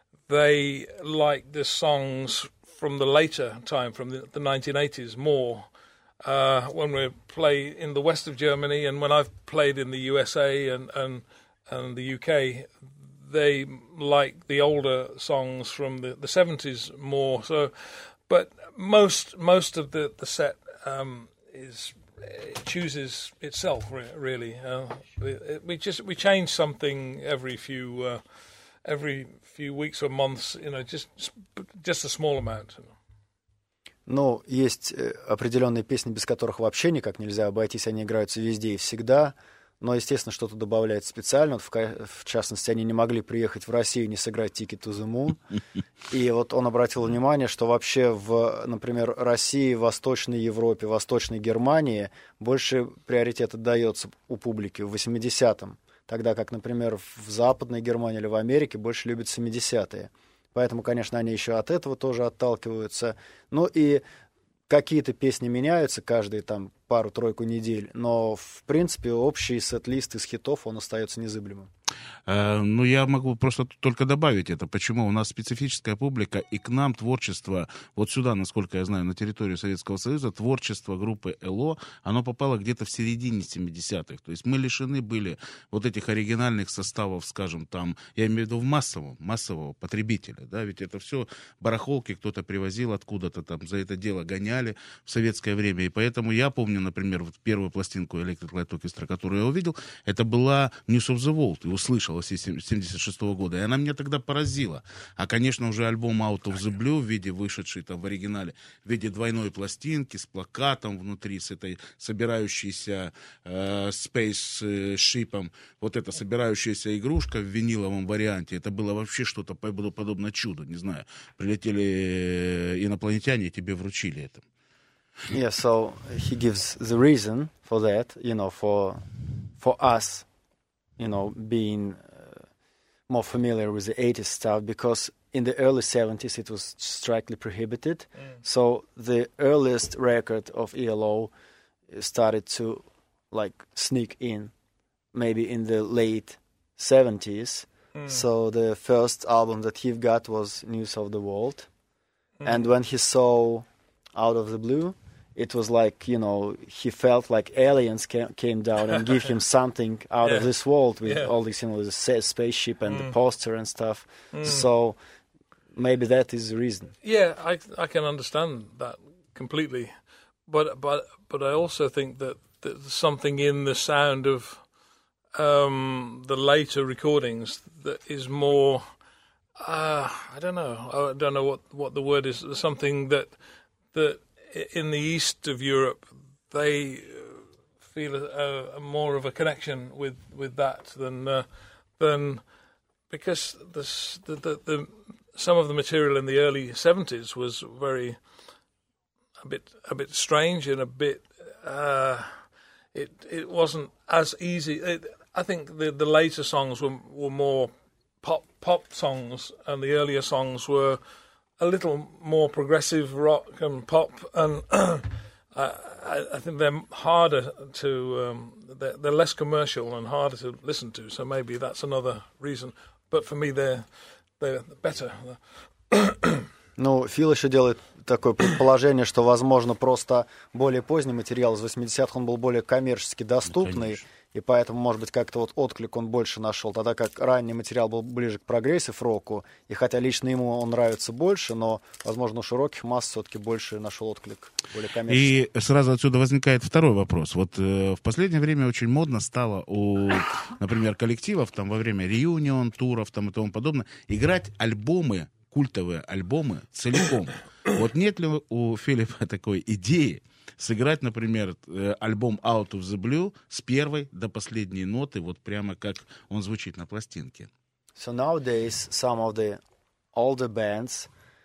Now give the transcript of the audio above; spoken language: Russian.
they like the songs from the later time, from the, the 1980s, more. Uh, when we play in the west of Germany and when I've played in the USA and, and, and the UK, they like the older songs from the, the 70s more. So, but most most of the the set um, is it chooses itself re- really. Uh, we, we just we change something every few uh, every few weeks or months. You know, just just a small amount. Ну, есть э, определенные песни, без которых вообще никак нельзя обойтись, они играются везде и всегда. Но, естественно, что-то добавляет специально. В, в частности, они не могли приехать в Россию и не сыграть Ticket to the Moon. И вот он обратил внимание, что вообще в, например, России, Восточной Европе, Восточной Германии больше приоритет отдается у публики в 80-м, тогда как, например, в Западной Германии или в Америке больше любят 70-е. Поэтому, конечно, они еще от этого тоже отталкиваются. Ну и какие-то песни меняются каждые там пару-тройку недель, но, в принципе, общий сет-лист из хитов, он остается незыблемым. Э, Ну, я могу просто только добавить это. Почему? У нас специфическая публика, и к нам творчество, вот сюда, насколько я знаю, на территорию Советского Союза, творчество группы ЭЛО, оно попало где-то в середине 70-х. То есть мы лишены были вот этих оригинальных составов, скажем, там, я имею в виду в массовом, массового потребителя, да, ведь это все барахолки кто-то привозил откуда-то там, за это дело гоняли в советское время, и поэтому я помню, например, вот первую пластинку Electric Light Orchestra, которую я увидел, это была News of the World, и услышал с 76 года, и она меня тогда поразила. А, конечно, уже альбом Out of the Blue в виде вышедший там в оригинале, в виде двойной пластинки с плакатом внутри, с этой собирающейся э, Space шипом, вот эта собирающаяся игрушка в виниловом варианте, это было вообще что-то подобно чуду, не знаю. Прилетели э, инопланетяне и тебе вручили это. Yeah, so he gives the reason for that, you know, for for us, you know, being uh, more familiar with the 80s stuff because in the early 70s it was strictly prohibited. Mm. So the earliest record of ELO started to like sneak in maybe in the late 70s. Mm. So the first album that he got was News of the World. Mm. And when he saw Out of the Blue, it was like, you know, he felt like aliens came, came down and give him something out of this world with Yeah. all this you know, the spaceship and the poster and stuff. So maybe that is the reason. Yeah, I I can understand that completely, but but but I also think that there's something in the sound of um, the later recordings that is more. Uh, I don't know. I don't know what, what the word is. Something that that in the east of Europe they uh, feel a, a more of a connection with, with that than uh, than because the, the, the some of the material in the early seventies was very a bit a bit strange and a bit uh, it it wasn't as easy. It, I think the the later songs were were more pop pop songs, and the earlier songs were a little more progressive rock and pop, and uh, I, I, think they're harder to um, they're, they're, less commercial and harder to listen to. So maybe that's another reason. But for me, they're they're better. ну, Фил еще делает такое предположение, что, возможно, просто более поздний материал из 80-х, он был более коммерчески доступный, конечно. и поэтому, может быть, как-то вот отклик он больше нашел, тогда как ранний материал был ближе к прогрессив-року, и хотя лично ему он нравится больше, но, возможно, у широких масс все-таки больше нашел отклик, более коммерческий. И сразу отсюда возникает второй вопрос. Вот э, в последнее время очень модно стало у, например, коллективов там во время реюнион, туров там и тому подобное играть альбомы, культовые альбомы целиком. Вот нет ли у Филиппа такой идеи сыграть, например, э, альбом Out of the Blue с первой до последней ноты, вот прямо как он звучит на пластинке? So nowadays, some of the older bands